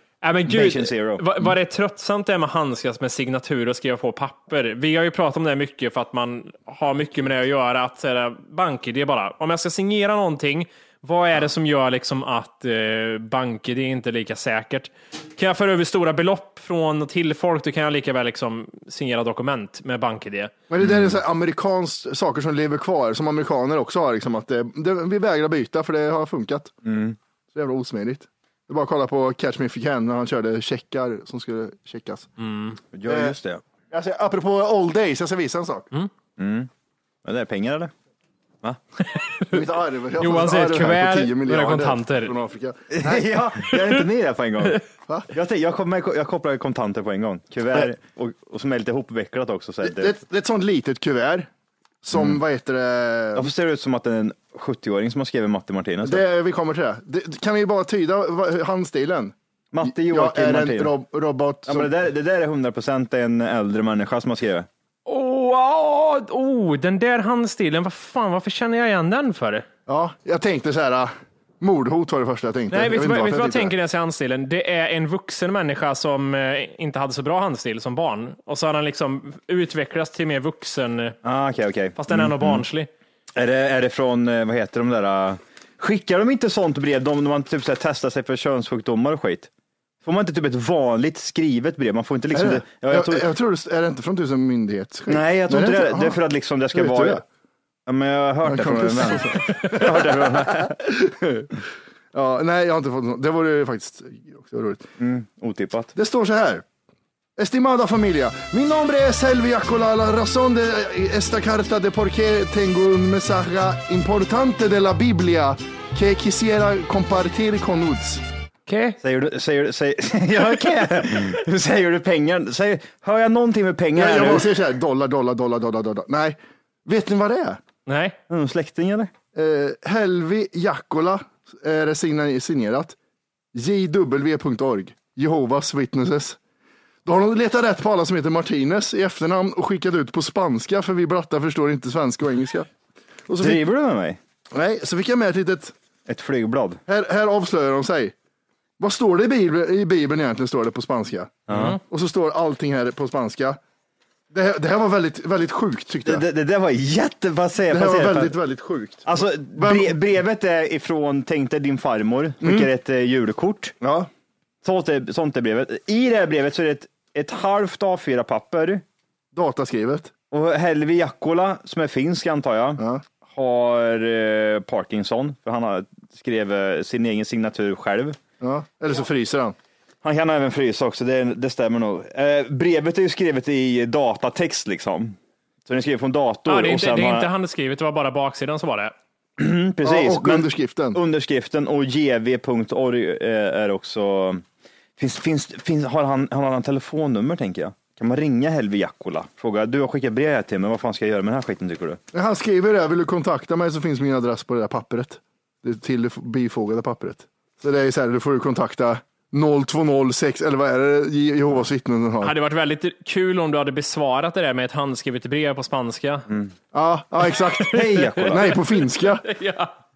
Äh, men Nation gud, Zero. vad, vad det är tröttsamt det är med att handskas med signaturer och skriva på papper. Vi har ju pratat om det här mycket för att man har mycket med det att göra. Att så här, BankID bara, om jag ska signera någonting, vad är det som gör liksom att eh, BankID inte är lika säkert? Kan jag föra över stora belopp från och till folk, då kan jag lika väl liksom signera dokument med BankID. Men det där är så här amerikanskt, saker som lever kvar, som amerikaner också har. Liksom, att det, det, vi vägrar byta för det har funkat. Så jävla osmidigt. Det är bara att kolla på Catch Me If You Can när han körde checkar som skulle checkas. Ja, just det. Alltså, apropå old days, jag ska visa en sak. Men det är pengar eller? Mitt arv. Jag har Johan fått ett säger ett arv här på kuvert 10 med miljarder kontanter. Från Afrika. ja, jag är inte ner där på en gång. Jag, tänkte, jag, kom med, jag kopplade kontanter på en gång. Kuvert och, och som är lite hopvecklat också. Så här, Det, det, det, det är ett sånt litet kuvert som, vad heter det? varför ser det ut som att det är en 70-åring som har skrivit Matte Martinez? det vi kommer till det. det. Kan vi bara tyda vad- handstilen? Matte Jag Joakim är en Martinez. rob robot. Ja, Som, men det, där, det där är 100 procent en äldre människa som har skrivit. Åh, åh, åh, den där handstilen, vad fan, varför känner jag igen den för? ja, jag tänkte så här, ah, mordhot var det första jag tänkte. Nej, vet du inte vad varför vet du vad jag tänkte tänker när jag ser handstilen? Det är en vuxen människa som eh, inte hade så bra handstil som barn. Och så har den liksom utvecklats till mer vuxen, eh, Ah, okej, okej. fast den är ändå barnslig. Är det, är det från, eh, vad heter de där, eh, skickar de inte sånt brev de, när man typ så här, testar sig för könssjukdomar och skit? Får man inte typ ett vanligt skrivet brev? Man får inte liksom Är det? det? eh, ja, jag tror, jag, tror, det- är det inte från tusen myndighetschef? nej, jag tror inte det. Det är för att liksom det ska Hur vet du vara. det? Ja, men jag har hört det från en vän. Jag har hört det från en vän. Ja, nej, jag har inte fått något. Det vore ju faktiskt också roligt. Otippat. Det står så här. Estimada familia, mi nombre es Elvia Colala, razón de esta carta de por qué tengo un mensaje importante de la Biblia que quisiera compartir con ustedes. Okej. Säger du, säger, säger, ja, okej. säger du pengar? Säger, hör jag någonting med pengar Mm. Jag, här jag nu? bara säger så här, dollar, dollar, dollar, dollar, dollar. Nej, vet ni vad det är? Nej. Mm, släkting eller? Eh, Helvi Jackola är det signa- signerat. jw.org, Jehovas Witnesses. Då har de letat rätt på alla som heter Martinez i efternamn och skickat ut på spanska för vi brattar förstår inte svenska och engelska. Och så fick, Driver du med mig? nej, så fick jag med ett litet, Ett flygblad? här, här avslöjar de sig. Vad står det i Bibeln, i Bibeln egentligen? Står det på spanska. Och så står allting här på spanska. Det här, det här var väldigt, väldigt sjukt tyckte Det, jag. det, det där var jättepasserat. Det här var väldigt, väldigt sjukt. Alltså, bre, brevet är ifrån, tänk dig din farmor, skickar ett eh, julkort. Mm. Ja. Sånt är, sånt är brevet. I det här brevet så är det ett, ett halvt A4-papper Dataskrivet. och Helvi Jackola, som är finsk antar jag, Ja. har eh, Parkinson, för han har, skrev eh, sin egen signatur själv. Ja. Eller så fryser han. Han kan även frysa också, det, det stämmer nog. Eh, brevet är ju skrivet i datatext liksom. Så den är skriven från dator. Ja, det är och inte, sen det har- är inte handskrivit, det var bara baksidan som var det. Precis, Ja, och men underskriften. underskriften och jv.org eh, är också... Finns, finns, finns, har han har han en telefonnummer tänker jag? Kan man ringa Helvi Jackola? Fråga, du har skickat brev här till mig, vad fan ska jag göra med den här skiten tycker du? När han skriver det, här, vill du kontakta mig så finns min adress på det där pappret. Det är till det bifogade pappret. Så det är så här, då får du kontakta 0206, eller vad är det Je- Jehovas vittnen Det har? hade varit väldigt kul om du hade besvarat det där med ett handskrivet brev på spanska. Ja, ja exakt. Hej Jackola! Nej, på finska. Ja.